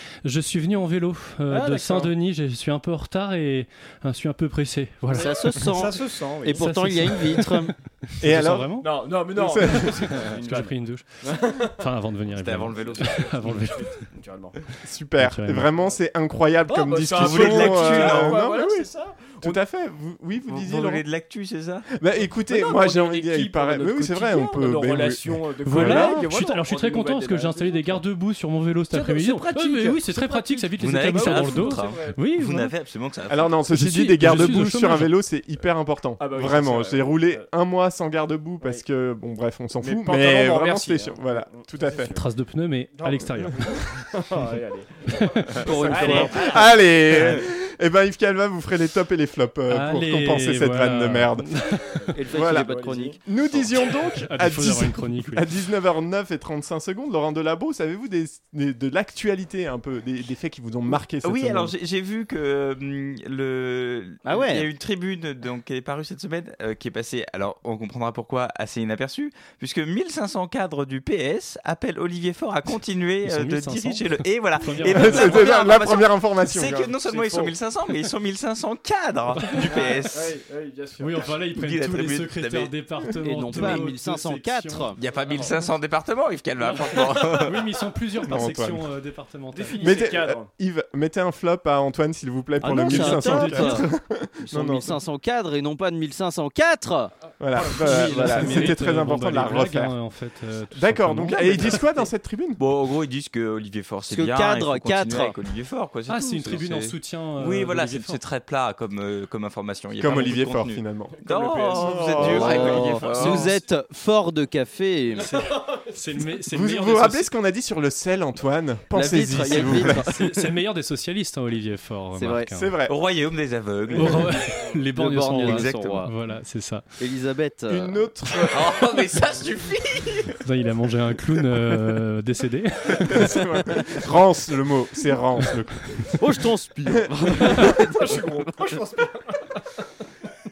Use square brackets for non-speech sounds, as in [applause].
Je suis venu en vélo euh, Ah, de d'accord. Saint-Denis, je suis un peu en retard et euh, je suis un peu pressé. Voilà. Ça se sent. Ça se sent, oui. Et pourtant, se il y a sent. une vitre. Ça Et se alors sent vraiment Non, non, [laughs] mais non. Parce que j'ai pris une douche. Enfin, avant de venir. C'était évidemment. avant le vélo. Avant le vélo. Naturellement. Super. Naturellement. Vraiment, c'est incroyable Oh, comme bah, discussion. vous voulez de l'actu, euh, là, non, mais oui, c'est ça. tout à fait. Vous- oui, vous, Vous, disiez. vous Laurent. voulez de l'actu, c'est ça Bah, écoutez, Mais non, moi on j'ai est envie de dire, il équipe, on a paraît. notre Oui, c'est vrai, on quotidien, peut. on a nos ben oui. relations de collègues, Voilà, je suis- voilà, alors je suis on très prend des content parce que nouvelles j'ai installé des garde-boue sur mon vélo cet C'est- après-midi. c'est Ah, pratique. mais oui, c'est très C'est pratique, ça vite les Vous n'avez établissements que ça dans le à dos. foutre, hein. vrai. Oui, Vous voilà. n'avez absolument que ça. à Alors non, ceci Je suis- dit, des je suis au garde-boue sur un chômage. vélo, c'est hyper important. Ah bah oui, ça, vraiment, c'est vrai. j'ai roulé Ouais. un mois sans garde-boue parce que bon, bref, on s'en Mais fout. pantalon, Mais on vraiment, remercie, c'était hein. chiant. Voilà, tout à fait. Traces de pneus, mais Non. à l'extérieur. faire. Ah, allez, allez. Pour une Allez. fois. [laughs] Allez, et ben Yves Calva, vous ferez les tops et les flops euh, pour Allez, compenser cette voilà. vanne de merde. Et le fait Voilà. qu'il n'y ait pas de chronique. Nous disions donc À à, défaut d'avoir 10... une chronique, oui. à 19h09 et 35 secondes, Laurent Delabo, savez-vous des... des- de l'actualité un peu, des... des faits qui vous ont marqué cette Ah Oui, semaine alors j'ai j'ai vu que hum, le Ah ouais. il y a une tribune donc qui est parue cette semaine euh, qui est passée. Alors on comprendra pourquoi assez inaperçue puisque 1500 cadres du PS appellent Olivier Faure à continuer Ils sont euh, de 1500. diriger le et voilà. [laughs] Première Et donc, fois. la C'était première la, information, première information. C'est quand que même. non seulement C'est ils sont faux. 1500 mais ils sont 1500 cadres du PS. Oui, oui, bien sûr. Oui, enfin là, ils Il a prennent tous les attribué- secrétaires t'avais- départementaux. Et non pas de 1504. section. Il n'y a pas 1500 départements, Yves [laughs] Calva, franchement. Oui, mais ils sont plusieurs par Non, Antoine. section euh, départementale. Définissez Mettez- cadre. euh, Yves, mettez un flop à Antoine, s'il vous plaît, pour Ah le non, c'est un 1500. top. Ils sont Non, non. 1500 cadres et non pas de 1504. Voilà, Oui, voilà, là, ça voilà. mérite, c'était très euh, important bon, de bah, la les blagues, refaire. hein, en fait, euh, tout D'accord, simplement. donc et ils disent quoi dans cette tribune Bon, en gros, ils disent que Olivier Faure, c'est Parce que bien. cadre, il faut continuer quatre. avec Olivier Faure, quoi. Ah, tout, c'est une tribune en soutien. euh, Oui, voilà, d'Olivier c'est Faure. c'est très plat comme, euh, comme information. Il y a Comme pas beaucoup de Olivier Faure, contenu. finalement. Non, Oh. Comme le PS. Oh, vous êtes dur avec Olivier Faure. Vous êtes fort de café. C'est le, me- c'est le Vous vous, meilleur vous des rappelez soci- ce qu'on a dit sur le sel, Antoine vitre, Pensez-y, il y a s'il une vous plaît. vitre. c'est- c'est le meilleur des socialistes, hein, Olivier Faure. C'est remarque, vrai. hein. C'est vrai. Au royaume des aveugles. [laughs] Au revoir. Les borgnes Le euh, sont borgne rois. de son Exactement. roi. Voilà, c'est ça. Elisabeth. euh, Une autre. [laughs] oh, mais ça suffit Putain, Il a mangé un clown [laughs] euh, décédé. C'est vrai. rance, le mot. C'est rance. le coup. Oh, je transpire.